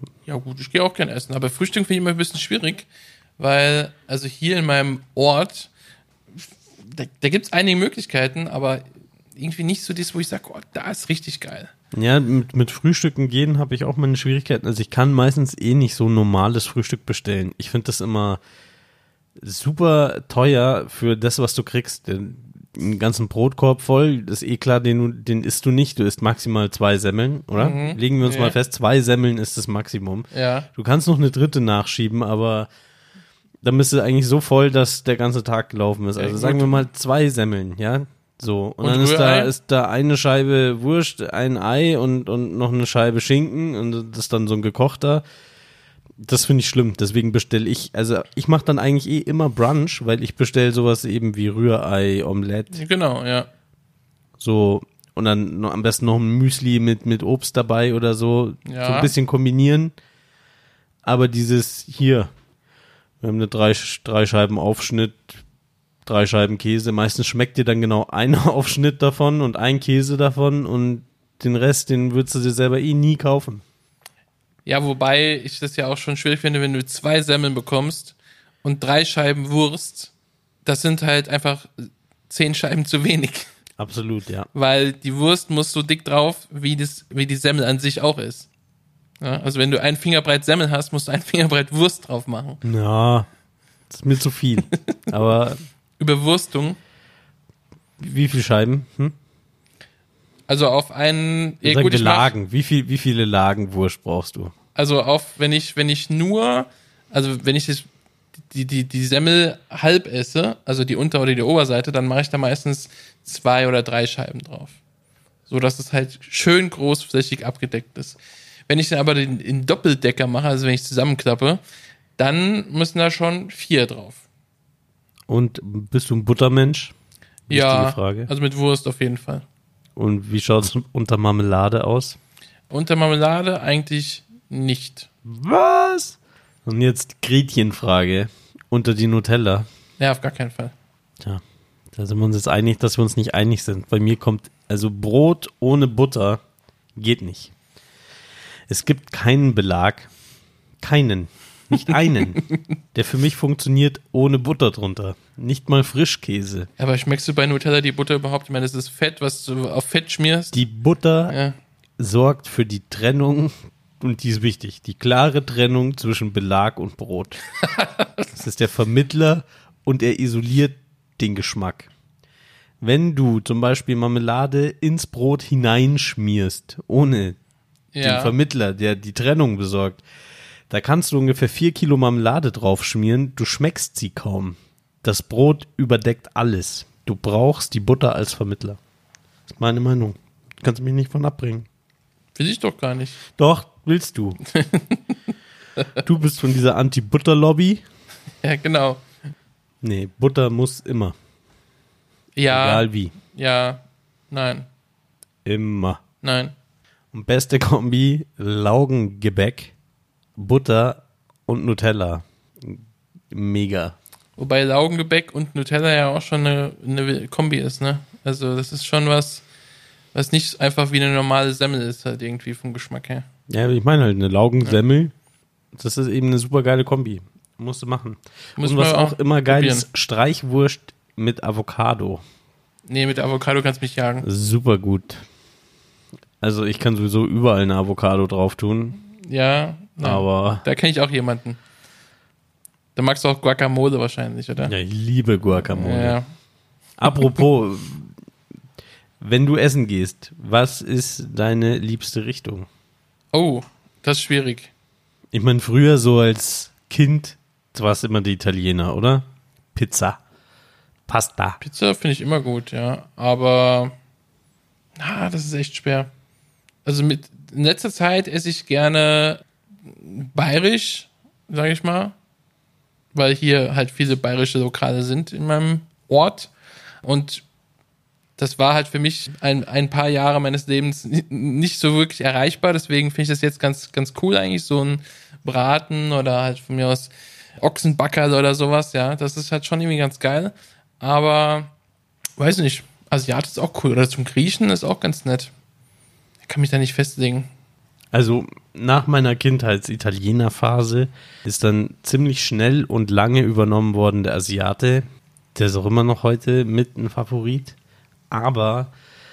Ja gut, ich gehe auch gerne essen, aber Frühstück finde ich immer ein bisschen schwierig, weil also hier in meinem Ort, da, da gibt es einige Möglichkeiten, aber irgendwie nicht so das, wo ich sage, oh, da ist richtig geil. Ja, mit, mit Frühstücken gehen habe ich auch meine Schwierigkeiten. Also ich kann meistens eh nicht so normales Frühstück bestellen. Ich finde das immer super teuer für das, was du kriegst. Den, den ganzen Brotkorb voll, das ist eh klar, den, du- den isst du nicht. Du isst maximal zwei Semmeln, oder? Legen wir uns Mhm. Ja. mal fest, zwei Semmeln ist das Maximum. Ja. Du kannst noch eine dritte nachschieben, aber dann bist du eigentlich so voll, dass der ganze Tag gelaufen ist. Also gut. sagen wir mal zwei Semmeln, ja? So. Und, Und dann ist da, Rührei? ist da eine Scheibe Wurst, ein Ei und, und noch eine Scheibe Schinken und das ist dann so ein gekochter. Das finde ich schlimm, deswegen bestelle ich, also ich mache dann eigentlich eh immer Brunch, weil ich bestelle sowas eben wie Rührei, Omelette, Genau, ja. so und dann noch, am besten noch ein Müsli mit, mit Obst dabei oder so. Ja. So ein bisschen kombinieren. Aber dieses hier, wir haben eine drei, drei Scheiben Aufschnitt, drei Scheiben Käse. Meistens schmeckt dir dann genau ein Aufschnitt davon und ein Käse davon und den Rest, den würdest du dir selber eh nie kaufen. Ja, wobei ich das ja auch schon schwierig finde, wenn du zwei Semmeln bekommst und drei Scheiben Wurst, das sind halt einfach zehn Scheiben zu wenig, Absolut, ja. weil die Wurst muss so dick drauf, wie, das, wie die Semmel an sich auch ist. Ja, also wenn du ein Fingerbreit Semmel hast, musst du ein Fingerbreit Wurst drauf machen. Ja, ist mir zu viel. Aber Überwurstung. wie viele Scheiben? Hm? Also auf einen, ja, Sagen gut, wir ich mach, Lagen. Wie, viel, wie viele Lagen Wurst brauchst du? also auf, wenn ich, wenn ich nur, also wenn ich das, die, die, die Semmel halb esse, also die Unter- oder die Oberseite, dann mache ich da meistens zwei oder drei Scheiben drauf. So dass es halt schön großflächig abgedeckt ist. Wenn ich dann aber den, den Doppeldecker mache, also wenn ich zusammenklappe, dann müssen da schon vier drauf. Und bist du ein Buttermensch? Wichtige ja, Frage. also mit Wurst auf jeden Fall. Und wie schaut's unter Marmelade aus? Unter Marmelade eigentlich nicht. Was? Und jetzt Gretchenfrage. Unter die Nutella. Ja, auf gar keinen Fall. Tja, da sind wir uns jetzt einig, dass wir uns nicht einig sind. Bei mir kommt, also Brot ohne Butter geht nicht. Es gibt keinen Belag. Keinen. Nicht einen, der für mich funktioniert ohne Butter drunter. Nicht mal Frischkäse. Aber schmeckst du bei Nutella die Butter überhaupt? Ich meine, das ist Fett, was du auf Fett schmierst. Die Butter ja. sorgt für die Trennung, und die ist wichtig, die klare Trennung zwischen Belag und Brot. das ist der Vermittler und er isoliert den Geschmack. Wenn du zum Beispiel Marmelade ins Brot hineinschmierst, ohne den ja. Vermittler, der die Trennung besorgt. Da kannst du ungefähr vier Kilo Marmelade drauf schmieren, du schmeckst sie kaum. Das Brot überdeckt alles. Du brauchst die Butter als Vermittler. Das ist meine Meinung. Kannst mich nicht von abbringen. Will ich doch gar nicht. Doch, willst du. du bist von dieser Anti-Butter-Lobby. Ja, genau. Nee, Butter muss immer. Ja. Egal wie. Ja. Nein. Immer. Nein. Und beste Kombi: Laugengebäck, Butter und Nutella. Mega. Wobei Laugengebäck und Nutella ja auch schon eine, eine Kombi ist, ne? Also das ist schon was, was nicht einfach wie eine normale Semmel ist, halt irgendwie vom Geschmack her. Ja, ich meine halt, eine Laugensemmel, das ist eben eine super geile Kombi. Musst du machen. Muss Und man was auch immer geil probieren. ist, Streichwurst mit Avocado. Nee, mit Avocado kannst mich jagen. Super gut. Also ich kann sowieso überall eine Avocado drauf tun, Ja, nein. aber Da kenne ich auch jemanden. Da magst du auch Guacamole wahrscheinlich, oder? ja, ich liebe Guacamole. ja. Apropos, wenn du essen gehst, was ist deine liebste Richtung? Oh, das ist schwierig. Ich meine, früher so als Kind war es immer die Italiener, oder? Pizza. Pasta. Pizza finde ich immer gut, ja. Aber na, das ist echt schwer. Also mit in letzter Zeit esse ich gerne bayerisch, sage ich mal, weil hier halt viele bayerische Lokale sind in meinem Ort und das war halt für mich ein, ein paar Jahre meines Lebens ni- nicht so wirklich erreichbar. Deswegen finde ich das jetzt ganz, ganz cool eigentlich, so ein Braten oder halt von mir aus Ochsenbackerl oder sowas, ja. Das ist halt schon irgendwie ganz geil. Aber weiß nicht, Asiat ist auch cool. Oder zum Griechen ist auch ganz nett. Ich kann mich da nicht festlegen. Also nach meiner Kindheits-Italiener-Phase ist dann ziemlich schnell und lange übernommen worden der Asiate. Der ist auch immer noch heute mit ein Favorit. Aber